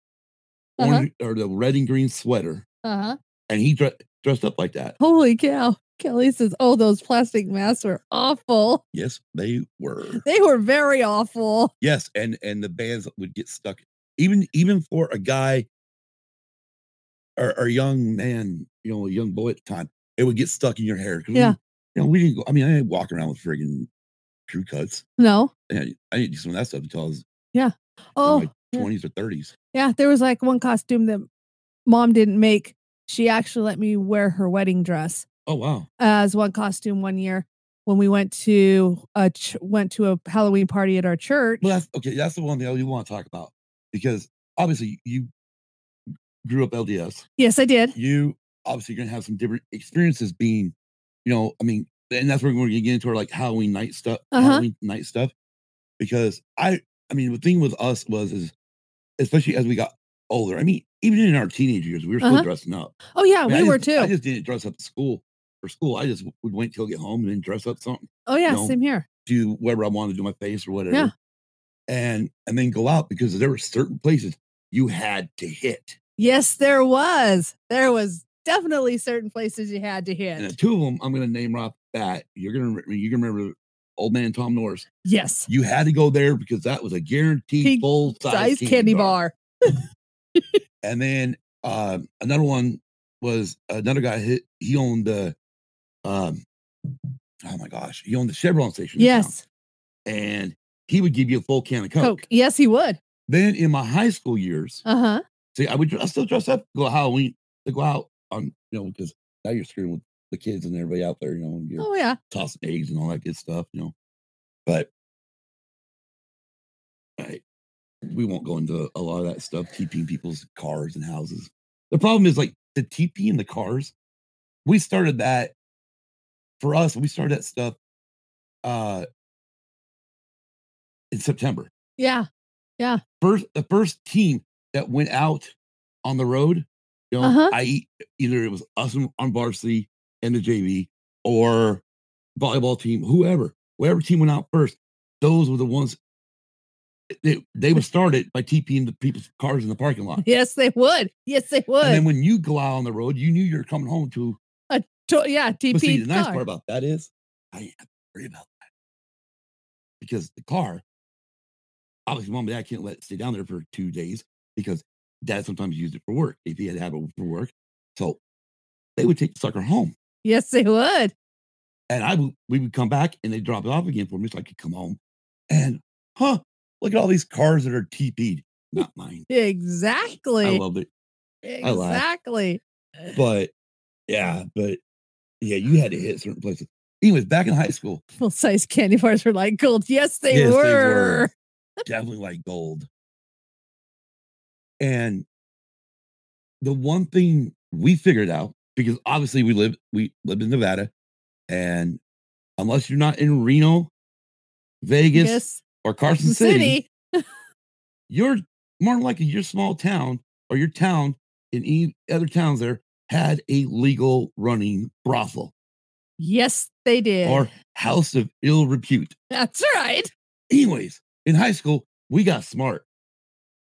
Uh-huh. orange or the red and green sweater, Uh-huh. and he dre- dressed up like that. Holy cow. Kelly says, Oh, those plastic masks were awful. Yes, they were. They were very awful. Yes, and and the bands would get stuck. Even even for a guy or, or young man, you know, a young boy at the time, it would get stuck in your hair. 'cause we- Yeah. you know, we didn't go. I mean, I didn't walk around with friggin' crew cuts. No. And I didn't do some of that stuff until I was in Oh my yeah. twenties or thirties. yeah. There was like one costume that mom didn't make. She actually let me wear her wedding dress. Oh wow. as one costume one year when we went to a ch- went to a Halloween party at our church. Well, that's okay. That's the one thing you want to talk about because obviously you grew up LDS. Yes, I did. you obviously going to have some different experiences being, you know, I mean, and that's where we're going to get into our like Halloween night stuff, Uh-huh. Halloween night stuff, because I, I mean, the thing with us was is, especially as we got older. I mean, even in our teenage years, we were still Uh-huh. dressing up. Oh yeah, I mean, I we were just- I too. just didn't dress up to school for school. I just would wait till I get home and then dress up something, oh yeah, know, same here. do whatever I wanted to do my face or whatever, and and then go out because there were certain places you had to hit. Yes, there was. There was definitely certain places you had to hit. And the two of them, I'm going to name off that. You're going to you can remember Old Man Tom Norris. yes, You had to go there because that was a He- guaranteed full size candy, bar. And then um, another one was another guy. He, he owned the, um, oh my gosh, he owned the Chevron station. in town. Yes, and he would give you a full can of Coke. Coke. Yes, he would. Then in my high school years, Uh huh. see, I would I still dress up, go Halloween, to go out on, you know, because now you're screwing with the kids and everybody out there, you know, and you're Oh yeah. tossing eggs and all that good stuff, you know. But I, we won't go into a lot of that stuff, TPing people's cars and houses. The problem is like the TP in the cars, we started that for us, we started that stuff uh in September. Yeah. First the first team that went out on the road, you know, Uh-huh. I e, either it was us on- on varsity and the JV or volleyball team, whoever, whatever team went out first, those were the ones they, they were started by TPing the people's cars in the parking lot. Yes, they would. Yes, they And then would. when you go out on the road, you knew you were coming home to. To- yeah. But see, TP the nice part about that is I didn't have to worry about that because the car, obviously, mom and dad can't let it stay down there for two days because dad sometimes used it for work if he had to have it for work. So they would take the sucker home. Yes, they would. And I would, we would come back and they'd drop it off again for me so I could come home. And huh, look at all these cars that are TP'd. Not mine. Exactly. I loved it. laugh. exactly. But yeah, but yeah, you had to hit certain places. Anyways, back in high school, Full size candy bars were like gold. Yes, they Yes, they were. were. definitely like gold. And the one thing we figured out, because obviously we lived we lived in Nevada, and unless you're not in Reno, Vegas, Yes. or Carson City. City your more than likely your small town or your town in any other towns there had a legal running brothel Yes, they did. or house of ill repute. That's right. Anyways, in high school, we got smart.